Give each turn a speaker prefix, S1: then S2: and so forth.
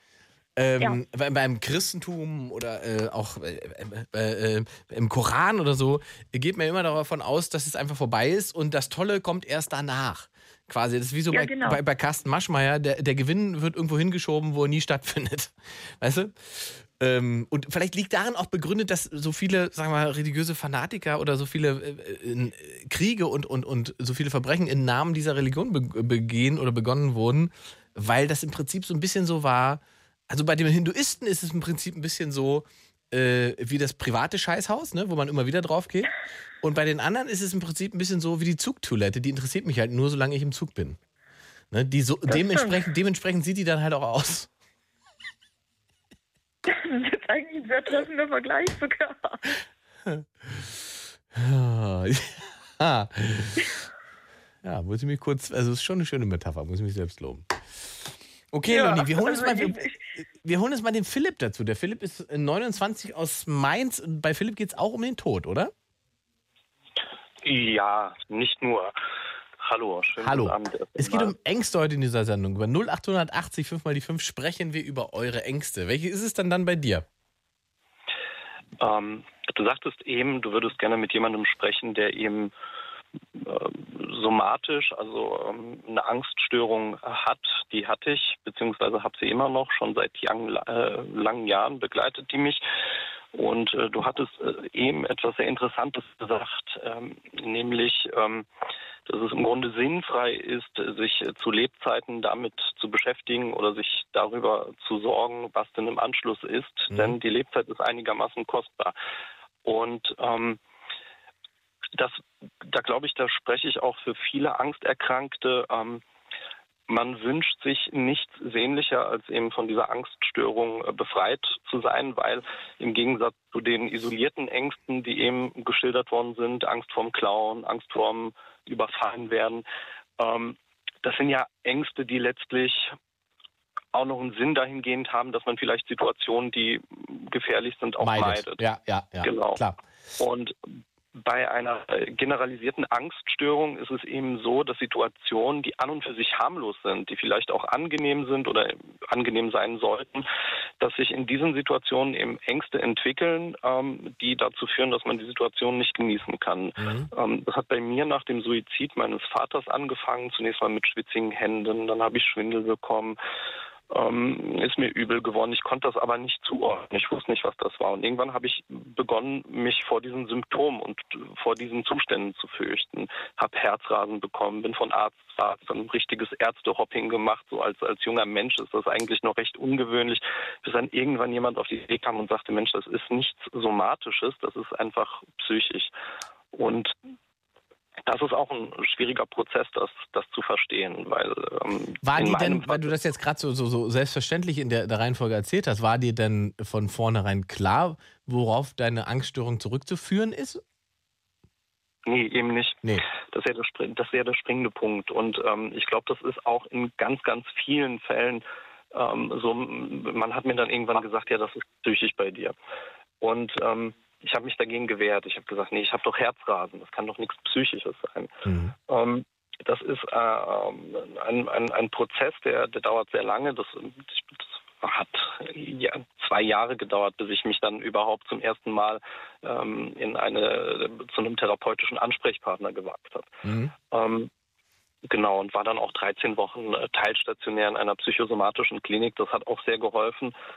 S1: Ähm, bei, beim Christentum oder äh, auch äh, äh, äh, im Koran oder so geht man immer davon aus, dass es einfach vorbei ist und das Tolle kommt erst danach. Quasi, das ist wie so
S2: Ja,
S1: bei,
S2: genau.
S1: bei, bei Carsten Maschmeyer, der, der Gewinn wird irgendwo hingeschoben, wo er nie stattfindet. Weißt du? Ähm, und vielleicht liegt darin auch begründet, dass so viele, sagen wir mal, religiöse Fanatiker oder so viele äh, äh, Kriege und, und, und so viele Verbrechen im Namen dieser Religion be begehen oder begonnen wurden, weil das im Prinzip so ein bisschen so war. Also bei den Hinduisten ist es im Prinzip ein bisschen so äh, wie das private Scheißhaus, ne, wo man immer wieder drauf geht. Und bei den anderen ist es im Prinzip ein bisschen so wie die Zugtoilette. Die interessiert mich halt nur, solange ich im Zug bin. Ne, die so, dementsprechend, dementsprechend sieht die dann halt auch aus.
S2: Das ist jetzt eigentlich ein sehr treffender Vergleich sogar.
S1: Ja, muss ich mich kurz, also es ist schon eine schöne Metapher, muss ich mich selbst loben. Okay,
S2: Ja,
S1: Loni, wir holen, uns
S2: also
S1: mal, wir, wir holen uns mal den Philipp dazu. Der Philipp ist 29 aus Mainz und bei Philipp geht es auch um den Tod, oder?
S3: Ja, nicht nur. Hallo, schönen
S1: Hallo.
S3: guten Abend.
S1: Es geht um Ängste heute in dieser Sendung. Über 0880 5 mal die 5 sprechen wir über eure Ängste. Welche ist es dann dann bei dir?
S3: Ähm, du sagtest eben, du würdest gerne mit jemandem sprechen, der eben äh, somatisch, also ähm, eine Angststörung hat. Die hatte ich, beziehungsweise habe sie immer noch, schon seit lang, äh, langen Jahren begleitet die mich. Und äh, du hattest äh, eben etwas sehr Interessantes gesagt, ähm, nämlich, ähm, dass es im Grunde sinnfrei ist, sich äh, zu Lebzeiten damit zu beschäftigen oder sich darüber zu sorgen, was denn im Anschluss ist. Mhm. Denn die Lebzeit ist einigermaßen kostbar. Und ähm, das, da glaube ich, da spreche ich auch für viele Angsterkrankte. Ähm, man wünscht sich nichts sehnlicher, als eben von dieser Angststörung äh, befreit zu sein, weil im Gegensatz zu den isolierten Ängsten, die eben geschildert worden sind, Angst vorm Klauen, Angst vorm Überfallen werden, ähm, das sind ja Ängste, die letztlich auch noch einen Sinn dahingehend haben, dass man vielleicht Situationen, die gefährlich sind, auch meidet. meidet.
S1: Ja, ja, ja.
S3: Genau.
S1: Klar.
S3: Und bei einer generalisierten Angststörung ist es eben so, dass Situationen, die an und für sich harmlos sind, die vielleicht auch angenehm sind oder angenehm sein sollten, dass sich in diesen Situationen eben Ängste entwickeln, ähm, die dazu führen, dass man die Situation nicht genießen kann. Mhm. Ähm, das hat bei mir nach dem Suizid meines Vaters angefangen, zunächst mal mit schwitzigen Händen, dann habe ich Schwindel bekommen ähm, ist mir übel geworden. Ich konnte das aber nicht zuordnen. Ich wusste nicht, was das war. Und irgendwann habe ich begonnen, mich vor diesen Symptomen und vor diesen Zuständen zu fürchten. Habe Herzrasen bekommen, bin von Arzt zu Arzt, ein richtiges Ärztehopping gemacht. So als, als junger Mensch ist das eigentlich noch recht ungewöhnlich, bis dann irgendwann jemand auf die Idee kam und sagte, Mensch, das ist nichts Somatisches, das ist einfach psychisch. Und das ist auch ein schwieriger Prozess, das, das zu verstehen, weil
S1: ähm, war die denn, weil du das jetzt gerade so, so, so, selbstverständlich in der, der, Reihenfolge erzählt hast, war dir denn von vornherein klar, worauf deine Angststörung zurückzuführen ist?
S3: Nee, eben nicht.
S1: Nee.
S3: Das ist ja der, das ist ja der springende Punkt. Und ähm, ich glaube, das ist auch in ganz, ganz vielen Fällen ähm, so, man hat mir dann irgendwann gesagt, ja, das ist psychisch bei dir. Und ähm, ich habe mich dagegen gewehrt. Ich habe gesagt, nee, ich habe doch Herzrasen, das kann doch nichts Psychisches sein. Mhm. Ähm, das ist äh, ein, ein, ein, Prozess, der, der dauert sehr lange. Das, das hat ja, zwei Jahre gedauert, bis ich mich dann überhaupt zum ersten Mal ähm, in eine, zu einem therapeutischen Ansprechpartner gewagt habe. Mhm. Ähm, genau, und war dann auch 13 Wochen äh, teilstationär in einer psychosomatischen Klinik. Das hat auch sehr geholfen.